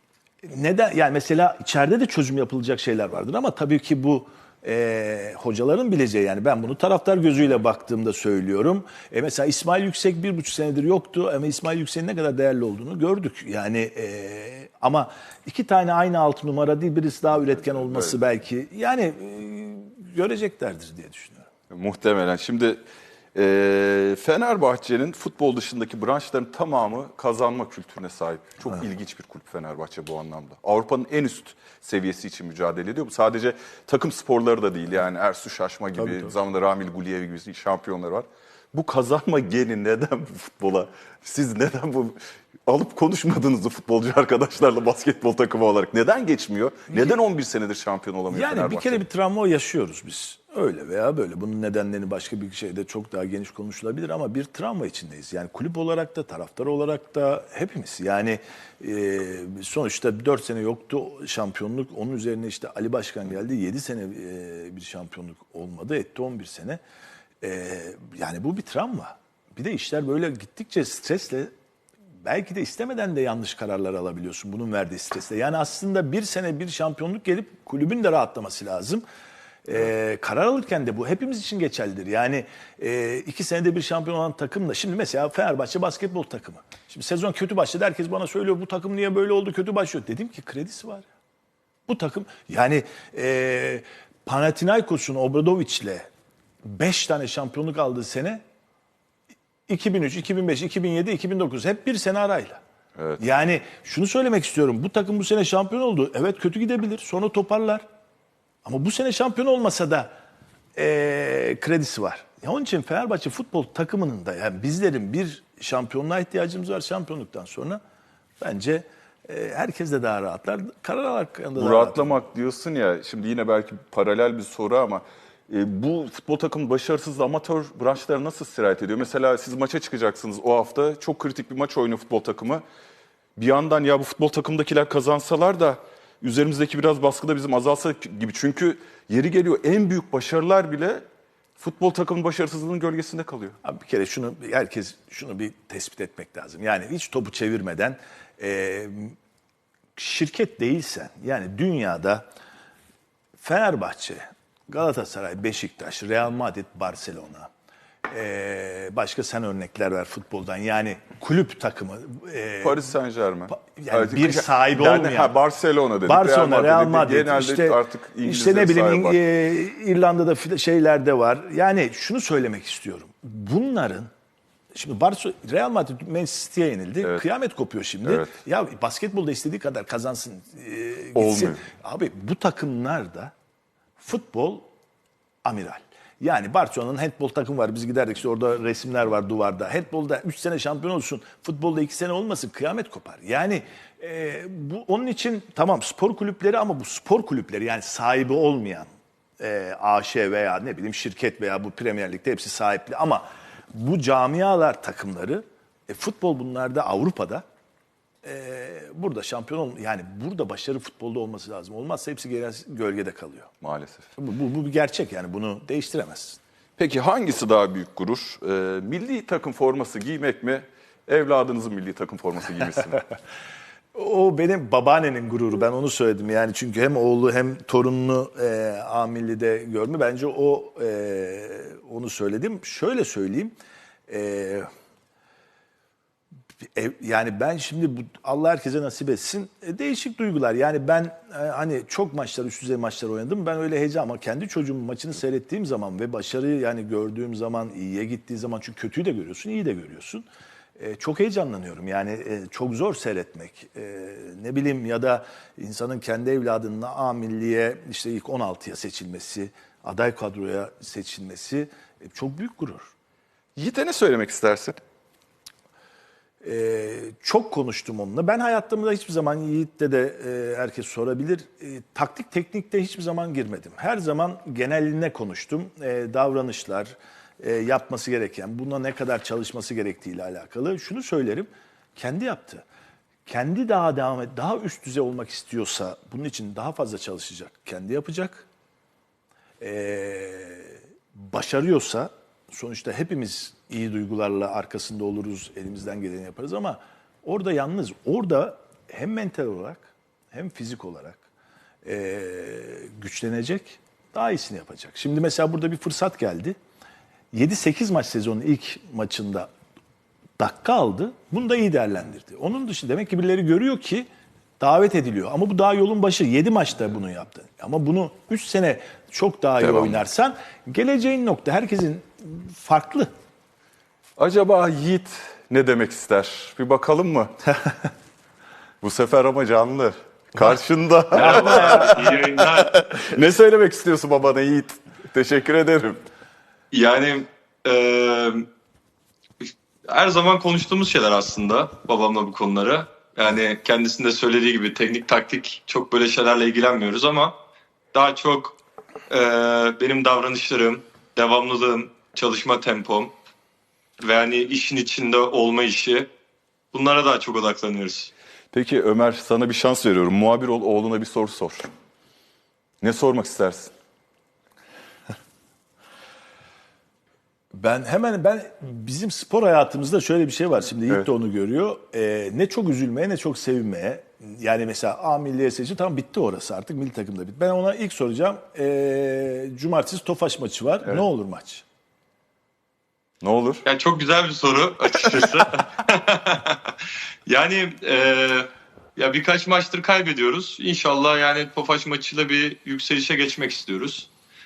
Neden? Yani mesela içeride de çözüm yapılacak şeyler vardır ama tabii ki bu e, hocaların bileceği yani ben bunu taraftar gözüyle baktığımda söylüyorum. E mesela İsmail Yüksek bir buçuk senedir yoktu ama İsmail Yüksek'in ne kadar değerli olduğunu gördük. Yani e, ama iki tane aynı altı numara değil birisi daha üretken olması belki yani e, göreceklerdir diye düşünüyorum. Muhtemelen. Şimdi e, Fenerbahçe'nin futbol dışındaki branşların tamamı kazanma kültürüne sahip. Çok ilginç bir kulüp Fenerbahçe bu anlamda. Avrupa'nın en üst seviyesi için mücadele ediyor. Bu sadece takım sporları da değil. Yani Ersu Şaşma gibi, Tabii, tabii. zamanında Ramil Guliyev gibi şampiyonlar var. Bu kazanma geni neden bu futbola? Siz neden bu alıp konuşmadınız mı futbolcu arkadaşlarla basketbol takımı olarak? Neden geçmiyor? Neden 11 senedir şampiyon olamıyor Yani bir Fenerbahçe? kere bir travma yaşıyoruz biz. Öyle veya böyle. Bunun nedenlerini başka bir şeyde çok daha geniş konuşulabilir ama bir travma içindeyiz. Yani kulüp olarak da, taraftar olarak da hepimiz. Yani e, sonuçta 4 sene yoktu şampiyonluk. Onun üzerine işte Ali Başkan geldi. 7 sene e, bir şampiyonluk olmadı. Etti 11 sene. E, yani bu bir travma. Bir de işler böyle gittikçe stresle belki de istemeden de yanlış kararlar alabiliyorsun bunun verdiği stresle. Yani aslında bir sene bir şampiyonluk gelip kulübün de rahatlaması lazım. Ee, karar alırken de bu hepimiz için geçerlidir. Yani e, iki senede bir şampiyon olan takımla şimdi mesela Fenerbahçe basketbol takımı. Şimdi sezon kötü başladı herkes bana söylüyor bu takım niye böyle oldu kötü başlıyor. Dedim ki kredisi var. Bu takım yani e, Panathinaikos'un Obradovic'le 5 tane şampiyonluk aldığı sene 2003, 2005, 2007, 2009 hep bir sene arayla. Yani şunu söylemek istiyorum. Bu takım bu sene şampiyon oldu. Evet kötü gidebilir. Sonra toparlar. Ama bu sene şampiyon olmasa da eee, kredisi var. Ya onun için Fenerbahçe futbol takımının da yani bizlerin bir şampiyonluğa ihtiyacımız var. Şampiyonluktan sonra bence eee, herkes de daha rahatlar. Karar hakkında Bu rahatlamak diyorsun ya, şimdi yine belki paralel bir soru ama e, bu futbol takımı başarısız amatör branşlara nasıl sirayet ediyor? Mesela siz maça çıkacaksınız o hafta, çok kritik bir maç oynuyor futbol takımı. Bir yandan ya bu futbol takımdakiler kazansalar da üzerimizdeki biraz baskı da bizim azalsa gibi. Çünkü yeri geliyor en büyük başarılar bile futbol takımının başarısızlığının gölgesinde kalıyor. Abi bir kere şunu herkes şunu bir tespit etmek lazım. Yani hiç topu çevirmeden e, şirket değilsen yani dünyada Fenerbahçe, Galatasaray, Beşiktaş, Real Madrid, Barcelona e, başka sen örnekler ver futboldan. Yani kulüp takımı e, Paris Saint Germain. yani bir sahibi Yani, olmayan. Ha, Barcelona dedik. Barcelona, Real dedik. Madrid, Genelde işte, artık işte ne bileyim e, İrlanda'da fi- şeyler de var. Yani şunu söylemek istiyorum. Bunların Şimdi Barcelona, Real Madrid Manchester City'ye yenildi. Evet. Kıyamet kopuyor şimdi. Evet. Ya basketbolda istediği kadar kazansın, e, gitsin. Olmuyor. Abi bu takımlarda futbol amiral. Yani Barcelona'nın handbol takımı var. Biz giderdik işte orada resimler var duvarda. Handbolda 3 sene şampiyon olsun. Futbolda 2 sene olmasın. Kıyamet kopar. Yani e, bu onun için tamam spor kulüpleri ama bu spor kulüpleri yani sahibi olmayan e, AŞ veya ne bileyim şirket veya bu Premier Lig'de hepsi sahipli ama bu camialar takımları e, futbol bunlarda Avrupa'da e, burada şampiyon ol yani burada başarı futbolda olması lazım. Olmazsa hepsi gölgede kalıyor. Maalesef. Bu, bu, bu bir gerçek yani bunu değiştiremezsin. Peki hangisi daha büyük gurur? Ee, milli takım forması giymek mi? Evladınızın milli takım forması giymesi mi? O benim babaannenin gururu. Ben onu söyledim. Yani çünkü hem oğlu hem torununu e, A millide görme. Bence o e, onu söyledim. Şöyle söyleyeyim. E, ev- yani ben şimdi bu, Allah herkese nasip etsin. e, değişik duygular. Yani ben e, hani çok maçlar, üst düzey maçlar oynadım. Ben öyle heyecan ama kendi çocuğumun maçını seyrettiğim zaman ve başarıyı yani gördüğüm zaman, iyiye gittiği zaman çünkü kötüyü de görüyorsun, iyi de görüyorsun. E, çok heyecanlanıyorum. Yani e, çok zor seyretmek. E, ne bileyim ya da insanın kendi evladının A milliye işte ilk 16'ya seçilmesi, aday kadroya seçilmesi e, çok büyük gurur. Yiğit'e ne söylemek istersin? Ee, çok konuştum onunla. Ben hayatımda hiçbir zaman Yiğit'le de e, herkes sorabilir. E, taktik teknikte hiçbir zaman girmedim. Her zaman geneline konuştum. E, davranışlar, e, yapması gereken, buna ne kadar çalışması gerektiğiyle alakalı. Şunu söylerim, kendi yaptı. Kendi daha devam et, daha üst düzey olmak istiyorsa bunun için daha fazla çalışacak. Kendi yapacak. Ee, başarıyorsa sonuçta hepimiz iyi duygularla arkasında oluruz, elimizden geleni yaparız ama orada yalnız, orada hem mental olarak hem fizik olarak ee, güçlenecek, daha iyisini yapacak. Şimdi mesela burada bir fırsat geldi. 7-8 maç sezonun ilk maçında dakika aldı. Bunu da iyi değerlendirdi. Onun dışında demek ki birileri görüyor ki davet ediliyor. Ama bu daha yolun başı. 7 maçta bunu yaptı. Ama bunu 3 sene çok daha iyi Devam. oynarsan geleceğin nokta herkesin farklı. Acaba Yiğit ne demek ister? Bir bakalım mı? Bu sefer ama canlı. Karşında. İyi yayınlar. ne söylemek istiyorsun babana Yiğit? Teşekkür ederim. Yani eee, her zaman konuştuğumuz şeyler aslında babamla bu konuları. Yani kendisinde söylediği gibi teknik taktik çok böyle şeylerle ilgilenmiyoruz ama daha çok eee, benim davranışlarım, devamlılığım, çalışma tempom ve yani işin içinde olma işi bunlara daha çok odaklanıyoruz. Peki Ömer sana bir şans veriyorum. Muhabir ol oğluna bir soru sor. Ne sormak istersin? Ben hemen ben bizim spor hayatımızda şöyle bir şey var. Şimdi Yiğit Evet. de onu görüyor. Ee, ne çok üzülmeye ne çok sevinmeye. Yani mesela A milliye seçildi. Tamam bitti orası artık. Milli takımda bitti. Ben ona ilk soracağım. Ee, cumartesi Tofaş maçı var. Ne olur maç? Ne olur? Yani çok güzel bir soru açıkçası. yani e, ya birkaç maçtır kaybediyoruz. İnşallah yani Tofaş maçıyla bir yükselişe geçmek istiyoruz.